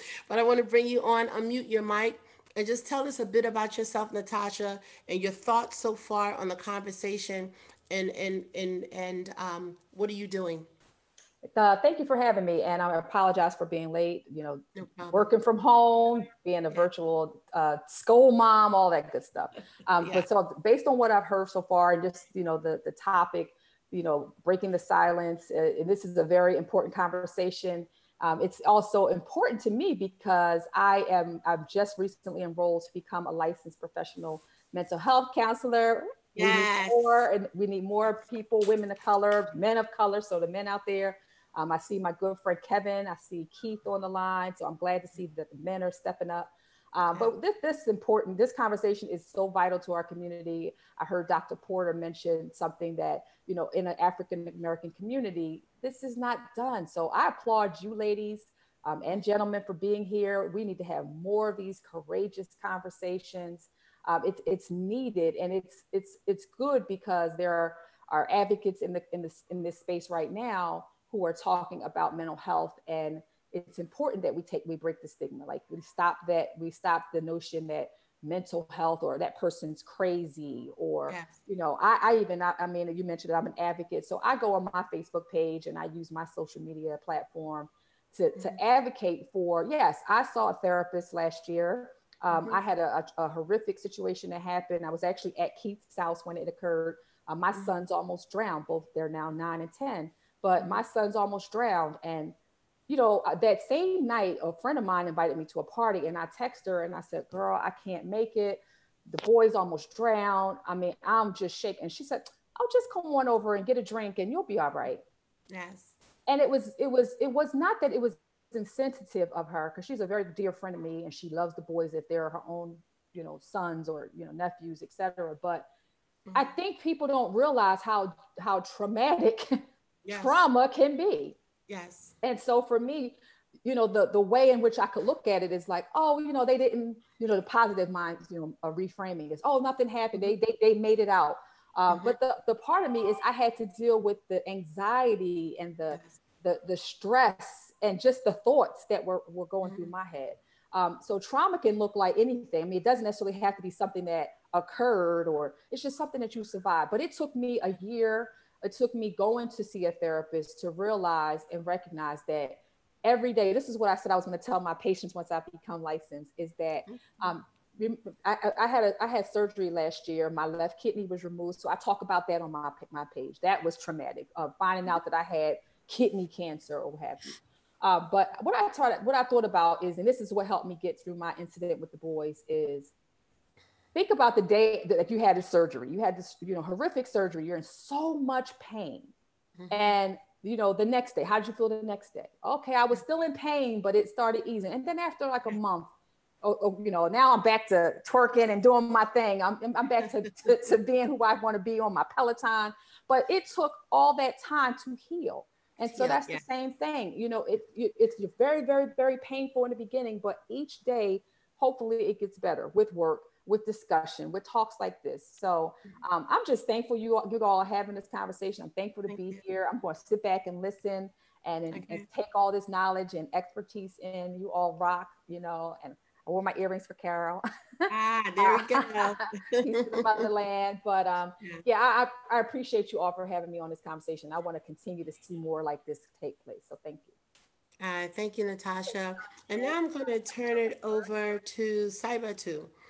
But I want to bring you on, unmute your mic, and just tell us a bit about yourself, Natasha, and your thoughts so far on the conversation, and and and and um, what are you doing? Uh, thank you for having me, and I apologize for being late. You know, no working from home, being a virtual uh, school mom, all that good stuff. Um, yeah. But so, based on what I've heard so far, and just you know, the the topic, you know, breaking the silence, uh, and this is a very important conversation. Um, it's also important to me because I am I've just recently enrolled to become a licensed professional mental health counselor. Yes. We need more, and we need more people, women of color, men of color. So the men out there um, I see my good friend Kevin. I see Keith on the line. So I'm glad to see that the men are stepping up. Um, but this, this is important. This conversation is so vital to our community. I heard Dr. Porter mention something that, you know, in an African American community, this is not done. So I applaud you ladies um, and gentlemen for being here. We need to have more of these courageous conversations. Um, it's, it's needed and it's, it's, it's good because there are, are advocates in, the, in, this, in this space right now who are talking about mental health and it's important that we take we break the stigma like we stop that we stop the notion that mental health or that person's crazy or yes. you know I, I even I, I, mean you mentioned that I'm an advocate so I go on my Facebook page and I use my social media platform to, mm-hmm. to advocate for yes I saw a therapist last year um, mm-hmm. I had a, a, a, horrific situation that happened I was actually at Keith's house when it occurred uh, my mm-hmm. sons almost drowned both they're now nine and ten but my son's almost drowned. And, you know, uh, that same night, a friend of mine invited me to a party and I texted her and I said, girl, I can't make it. The boy's almost drowned. I mean, I'm just shaking. She said, I'll just come on over and get a drink and you'll be all right. Yes. And it was, it was, it was not that it was insensitive of her because she's a very dear friend of me and she loves the boys if they're her own, you know, sons or you know nephews, etc. But mm-hmm. I think people don't realize how how traumatic yes. trauma can be. Yes. And so for me, you know, the the way in which I could look at it is like, oh, you know, they didn't, you know, the positive mind, you know, a reframing is, oh, nothing happened. They they they made it out. Um, mm-hmm. But the the part of me is I had to deal with the anxiety and the yes. the the stress and just the thoughts that were were going mm-hmm. through my head. Um, so trauma can look like anything. I mean, it doesn't necessarily have to be something that occurred or it's just something that you survived. But it took me a year. It took me going to see a therapist to realize and recognize that every day. This is what I said I was going to tell my patients once I become licensed. Is that um, I, I, had a I had surgery last year. My left kidney was removed, so I talk about that on my my page. That was traumatic. Of uh, finding out that I had kidney cancer or what have you. Uh, but what I thought what I thought about is, and this is what helped me get through my incident with the boys, is think about the day that you had the surgery. You had this, you know, horrific surgery. You're in so much pain, mm-hmm. and you know, the next day, how did you feel the next day? Okay, I was still in pain, but it started easing. And then after like a month, oh, oh, you know, now I'm back to twerking and doing my thing. I'm, I'm back to, to, to being who I want to be on my Peloton. But it took all that time to heal. And so yeah, that's yeah. the same thing. You know, it, it's very, very, very painful in the beginning, but each day, hopefully it gets better with work, with discussion, with talks like this. So mm-hmm. um, I'm just thankful you all, you all are having this conversation. I'm thankful to Thank be you. here. I'm going to sit back and listen and, and, okay. and, take all this knowledge and expertise in. You all rock, you know, and I wore my earrings for Carol. ah, there we go. He's the motherland. But um, yeah, I, I appreciate you all for having me on this conversation. I want to continue to see more like this take place. So thank you. Uh, thank you, Natasha. And now I'm going to turn it over to Saibatu.